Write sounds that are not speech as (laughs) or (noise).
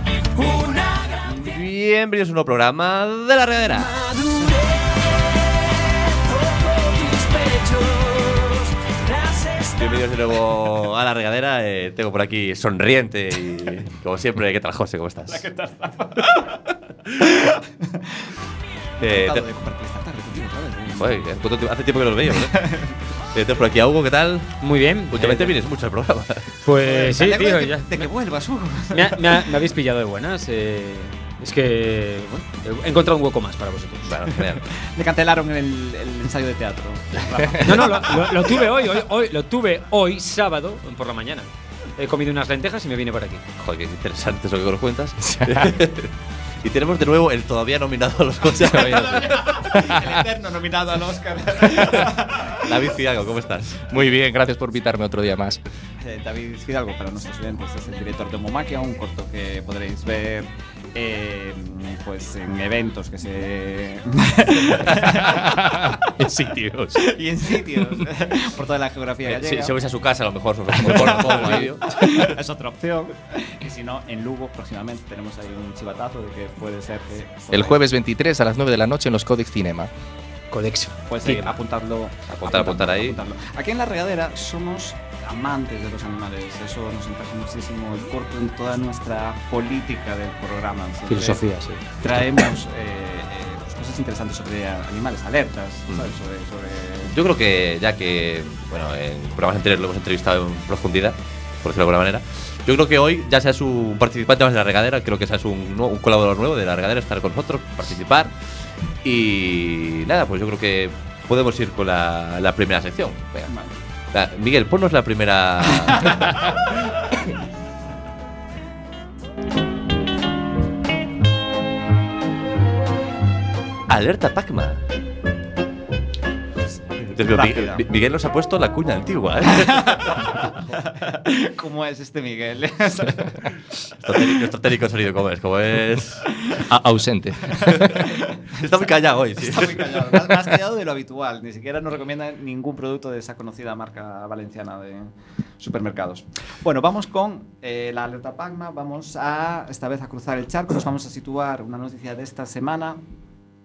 una gran Bienvenidos a un nuevo programa de la regadera. Bienvenidos de nuevo a la regadera. Eh, tengo por aquí sonriente y, como siempre, ¿qué tal, José? ¿Cómo estás? ¿Qué tal, Eh, Encantado de compartir esta tarde contigo, ¿sabes? hace eh, tiempo que los veía, ¿verdad? Eh, tengo por aquí a Hugo, ¿qué tal? Muy bien. Últimamente eh, vienes mucho al programa. (laughs) Pues sí, Estaría tío, bueno de, ya. que- de que vuelvas, Hugo. Me, ha- me ha- me habéis pillado de buenas. eh, es que bueno, he encontrado un hueco más para vosotros. Bueno, genial. (laughs) Le cancelaron el, el ensayo de teatro. No, no, lo, lo- lo tuve hoy, hoy, hoy- lo tuve hoy, sábado, por la mañana. He comido unas lentejas y me vine por aquí. Joder, qué interesante eso que nos cuentas. y tenemos de nuevo el todavía nominado a los coches. (laughs) el eterno nominado al Oscar. (laughs) David Ciago, ¿cómo estás? Muy bien, gracias por invitarme otro día más. (laughs) Eh, David Fidalgo, para nuestros clientes, es el director de Momaquia, un corto que podréis ver eh, pues en eventos que se... (laughs) En sitios. y en sitios, (laughs) por toda la geografía Eh, gallega. si, si vais a su casa, a lo mejor os ofrecemos por, por el vídeo. (laughs) es otra opción. Y si no, en Lugo próximamente tenemos ahí un chivatazo de que puede ser que... El jueves 23 a las 9 de la noche en los Codex Cinema. Codex. Puedes Sí. eh, apuntarlo. Apuntar, apuntar ahí. apuntarlo. Aquí en la regadera somos amantes de los animales. Eso nos encaja muchísimo el corto en toda nuestra política del programa. Siempre Filosofía, sí. Traemos eh, eh, pues, cosas interesantes sobre a- animales, alertas, ¿sabes? Sobre, sobre- Yo creo que ya que, bueno, en programas anteriores lo hemos entrevistado en profundidad, por decirlo de alguna manera, yo creo que hoy ya seas un participante más de la regadera, creo que seas un, nuevo- un colaborador nuevo de la regadera, estar con nosotros, participar. Y nada, pues yo creo que podemos ir con la, la primera sección. Venga. Vale. Ah, Miguel, ponnos la primera. Alerta Pacma. Rápida. Miguel, Miguel nos ha puesto la cuña antigua. ¿eh? ¿Cómo es este Miguel? (laughs) Nuestro técnico- Nuestro técnico sonido, ¿cómo es? ¿Cómo es? A- ausente. Está muy callado hoy. sí. Está muy callado. Más, más callado de lo habitual. Ni siquiera nos recomienda ningún producto de esa conocida marca valenciana de supermercados. Bueno, vamos con eh, la alerta PACMA. Vamos a, esta vez, a cruzar el charco. Nos vamos a situar una noticia de esta semana.